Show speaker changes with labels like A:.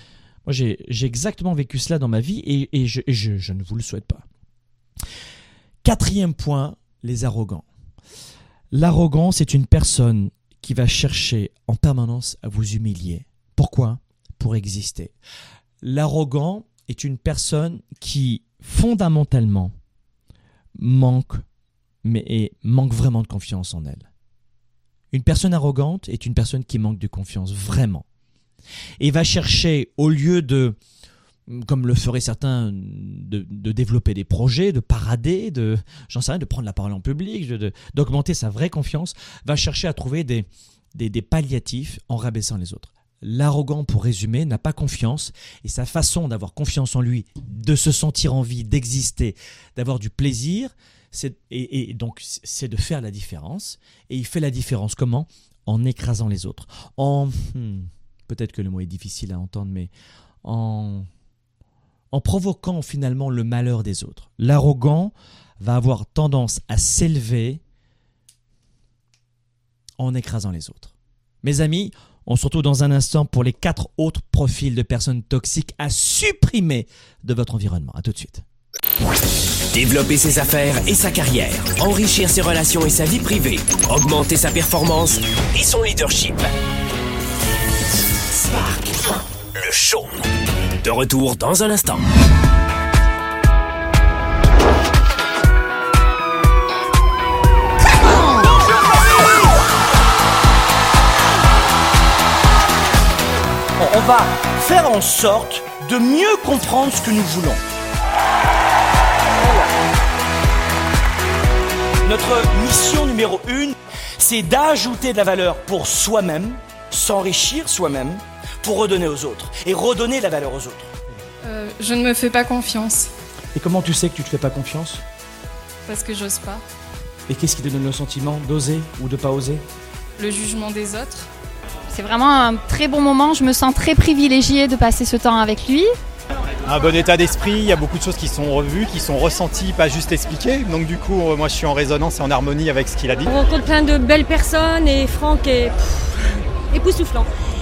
A: moi j'ai exactement vécu cela dans ma vie et, je ne vous le souhaite pas. Quatrième point, les arrogants. L'arrogant, c'est une personne qui va chercher en permanence à vous humilier. Pourquoi? Pour exister. L'arrogant est une personne qui fondamentalement manque, mais manque vraiment de confiance en elle. Une personne arrogante est une personne qui manque de confiance vraiment et va chercher au lieu de comme le feraient certains, de, développer des projets, de parader, de, j'en sais rien, de prendre la parole en public, d'augmenter sa vraie confiance, va chercher à trouver des, des, palliatifs en rabaissant les autres. L'arrogant, pour résumer, n'a pas confiance et sa façon d'avoir confiance en lui, de se sentir en vie, d'exister, d'avoir du plaisir, et, et, donc c'est de faire la différence. Et il fait la différence comment? En écrasant les autres. En hmm, peut-être que le mot est difficile à entendre, mais en en provoquant finalement le malheur des autres. L'arrogant va avoir tendance à s'élever en écrasant les autres. Mes amis, on se retrouve dans un instant pour les quatre autres profils de personnes toxiques à supprimer de votre environnement. A tout de suite.
B: Développer ses affaires et sa carrière, enrichir ses relations et sa vie privée, augmenter sa performance et son leadership. Spark, le show. De retour dans un instant.
A: On va faire en sorte de mieux comprendre ce que nous voulons. Notre mission numéro une, c'est d'ajouter de la valeur pour soi-même, s'enrichir soi-même, pour redonner aux autres et redonner la valeur aux autres
C: euh, Je ne me fais pas confiance.
A: Et comment tu sais que tu te fais pas confiance?
C: Parce que j'ose pas.
A: Et qu'est-ce qui te donne le sentiment d'oser ou de pas oser?
C: Le jugement des autres.
D: C'est vraiment un très bon moment, je me sens très privilégiée de passer ce temps avec lui.
E: Un bon état d'esprit, il y a beaucoup de choses qui sont revues, qui sont ressenties, pas juste expliquées. Donc du coup, moi je suis en résonance et en harmonie avec ce qu'il a dit.
F: On rencontre plein de belles personnes et Franck est époustouflant.